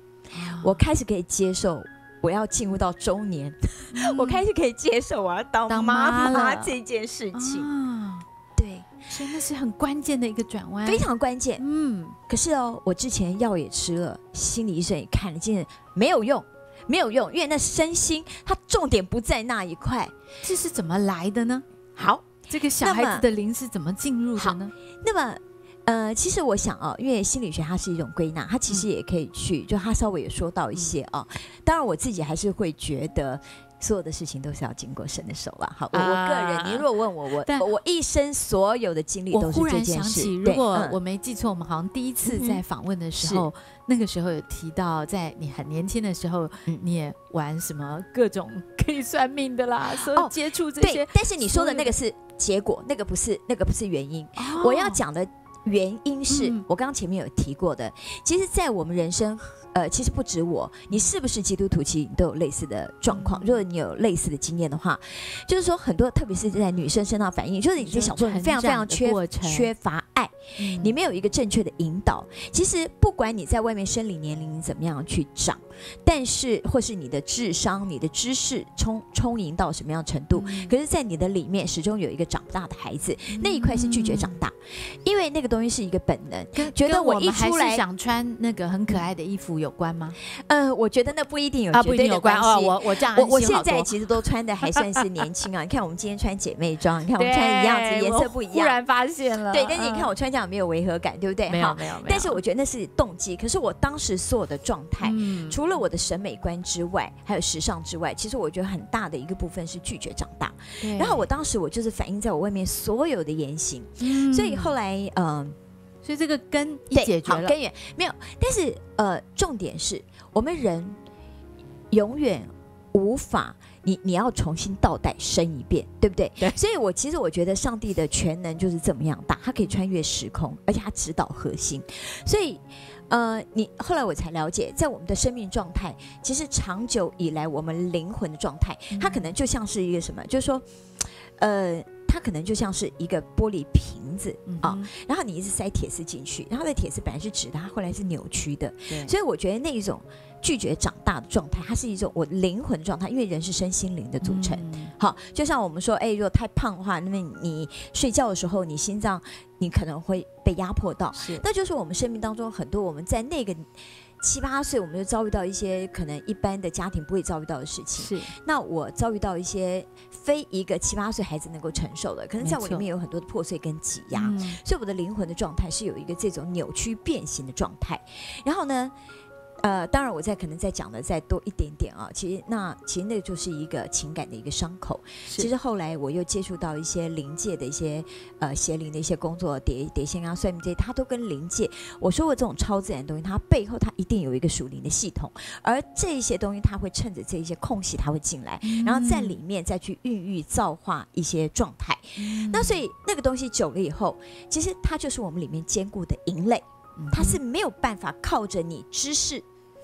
我开始可以接受我要进入到中年，我开始可以接受我要当当妈妈这件事情。啊，对，所以那是很关键的一个转弯，非常关键。嗯，可是哦，我之前药也吃了，心理医生也看了，竟然没有用，没有用，因为那身心它重点不在那一块。这是怎么来的呢？好，这个小孩子的灵是怎么进入的好呢？那么。呃，其实我想哦，因为心理学它是一种归纳，它其实也可以去，就它稍微也说到一些哦。当然，我自己还是会觉得所有的事情都是要经过神的手啦。好，我、我个人，啊你如果问我，我但我一生所有的经历都是这件事。想起，如果我没记错，我们好像第一次在访问的时候，那个时候有提到，在你很年轻的时候，嗯你也玩什么各种可以算命的啦，所哦以接触这对些。，但是你说的那个是结果，那个不是那个不是原因。哦我要讲的原因是、嗯。我刚刚前面有提过的，其实，在我们人生，呃，其实不止我，你是不是基督徒，其实你都有类似的状况。嗯。如果你有类似的经验的话，就是说很多，特别是在女生身上反映，就是你在小时候非常非常缺缺乏爱，嗯。你没有一个正确的引导。其实不管你在外面生理年龄怎么样去长，但是或是你的智商、你的知识充充盈到什么样程度，嗯。可是，在你的里面始终有一个长不大的孩子，那一块是拒绝长大，因为那个东西是一个本能。跟觉得我一出来是想穿那个很可爱的衣服有关吗？呃，我觉得那不一定有啊，绝对的关。哦。我我这样我我现在其实都穿的还算是年轻啊！你看我们今天穿姐妹装，你看我们穿一样子，颜色不一样。突然发现了，对，但是你看嗯我穿这样没有违和感，对不对？好没有没有但是我觉得那是动机。可是我当时所有的状态，嗯除了我的审美观之外，还有时尚之外，其实我觉得很大的一个部分是拒绝长大。然后我当时我就是反映在我外面所有的言行，嗯所以后来嗯。所以这个根一解决了，根源没有，但是呃，重点是我们人永远无法，你你要重新倒带生一遍，对不对？对所以我其实我觉得上帝的全能就是这么样大，它可以穿越时空，而且它指导核心，所以。呃，你后来我才了解，在我们的生命状态，其实长久以来我们灵魂的状态，它可能就像是一个什么，就是说，呃，它可能就像是一个玻璃瓶子啊、然后你一直塞铁丝进去，然后那铁丝本来是直的，它后来是扭曲的，对。所以我觉得那一种拒绝长大的状态，它是一种我灵魂的状态，因为人是身心灵的组成。嗯。好，就像我们说，哎，如果太胖的话，那么你睡觉的时候，你心脏你可能会被压迫到，是。那就是我们生命当中很多我们在那个七八岁，我们就遭遇到一些可能一般的家庭不会遭遇到的事情。是那我遭遇到一些非一个七八岁孩子能够承受的，可能在我里面有很多的破碎跟挤压。嗯所以我的灵魂的状态是有一个这种扭曲变形的状态。然后呢，呃，当然我再可能再讲的再多一点点啊，其实那其实那就是一个情感的一个伤口。其实后来我又接触到一些灵界的一些呃邪灵的一些工作，碟碟仙啊、算命这些，它都跟灵界我说过这种超自然的东西，它背后它一定有一个属灵的系统，而这些东西它会趁着这一些空隙，它会进来，然后在里面再去孕育造化一些状态。嗯那所以那个东西久了以后，其实它就是我们里面坚固的营垒，嗯它是没有办法靠着你知识